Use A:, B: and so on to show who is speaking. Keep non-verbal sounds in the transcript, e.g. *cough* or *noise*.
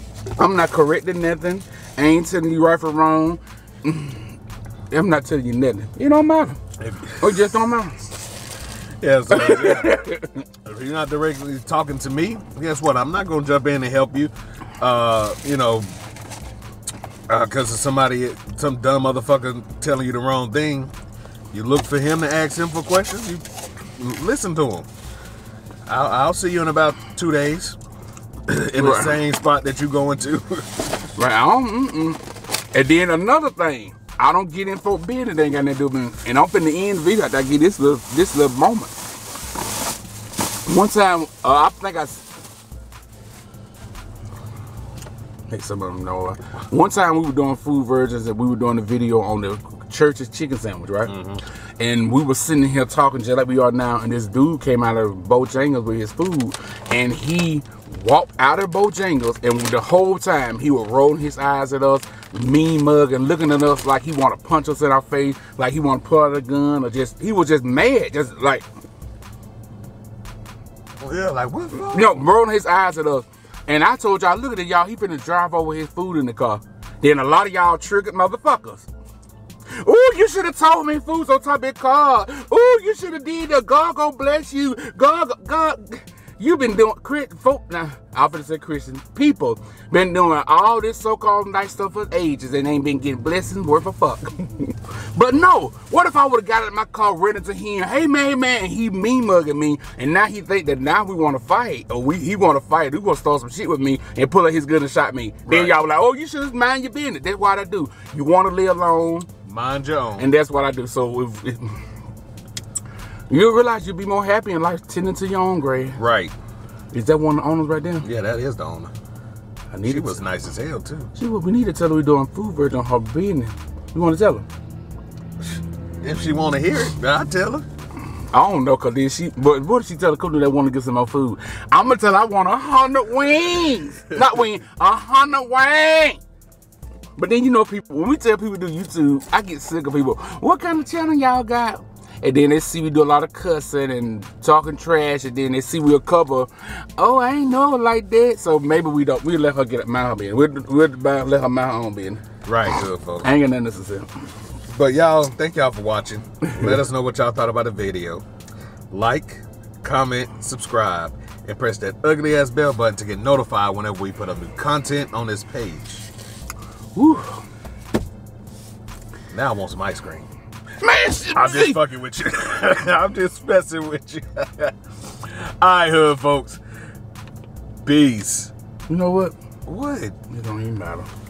A: I'm not correcting nothing. I ain't telling you right from wrong. Mm-hmm. I'm not telling you nothing. It don't matter. Oh, it just don't matter.
B: Yeah, so *laughs* if you're not directly talking to me, guess what? I'm not gonna jump in and help you. Uh, you know, because of somebody, some dumb motherfucker telling you the wrong thing. You look for him to ask him for questions. You listen to him. I'll, I'll see you in about two days *clears throat* in the same spot that you going to. *laughs*
A: Right. I don't, mm-mm. And then another thing, I don't get in for business. They ain't got nothing to do with me. And I'm finna end the video. I get this little, this little moment. One time, uh, I think I. some of them know. One time we were doing food virgins and we were doing a video on the church's chicken sandwich, right? Mm-hmm. And we were sitting here talking just like we are now. And this dude came out of Bojangles with his food, and he walked out of Bojangles, and the whole time he was rolling his eyes at us, mean mug, and looking at us like he want to punch us in our face, like he want to pull out a gun, or just he was just mad, just like oh,
B: yeah, like what? the fuck?
A: you know, rolling his eyes at us. And I told y'all, look at it, y'all. He finna drive over his food in the car. Then a lot of y'all triggered motherfuckers. Ooh, you should have told me food's on top of the car. Ooh, you should have did that. God go bless you. God, God. You been doing folk now. I was say Christian people been doing all this so-called nice stuff for ages and ain't been getting blessings worth a fuck. *laughs* but no, what if I would have got in my car running to him? Hey man, hey, man, and he mean mugging me, and now he think that now we want to fight, or we he want to fight, he want to start some shit with me and pull out his gun and shot me. Then y'all were like, oh, you should mind your business. That's what I do. You want to live alone.
B: Mind your own.
A: And that's what I do. So if, if *laughs* you'll realize you'll be more happy in life tending to your own grave.
B: right.
A: Is that one of the owners right there?
B: Yeah, that is the owner.
A: I need
B: She
A: to
B: was nice as hell too.
A: She what we need to tell her we're doing food virgin on her business. You want to tell her?
B: If she want to hear it, I'll tell her.
A: I don't know, cause then she. But what did she tell the company that want to get some more food? I'm gonna tell her I want a hundred wings, not wing, a hundred wings. But then you know, people when we tell people to do YouTube, I get sick of people. What kind of channel y'all got? And then they see we do a lot of cussing and talking trash, and then they see we'll cover. Oh, I ain't know like that. So maybe we don't. We let her get my own business. We'll, we'll let her my own business.
B: Right, good folks.
A: I ain't got nothing to say.
B: But y'all, thank y'all for watching. Let us know what y'all thought about the video. Like, comment, subscribe, and press that ugly ass bell button to get notified whenever we put up new content on this page.
A: Whew.
B: Now I want some ice cream.
A: Man,
B: I'm just fucking with you. *laughs* I'm just messing with you. *laughs* Right, hood folks. Peace.
A: you know what?
B: What?
A: It don't even matter.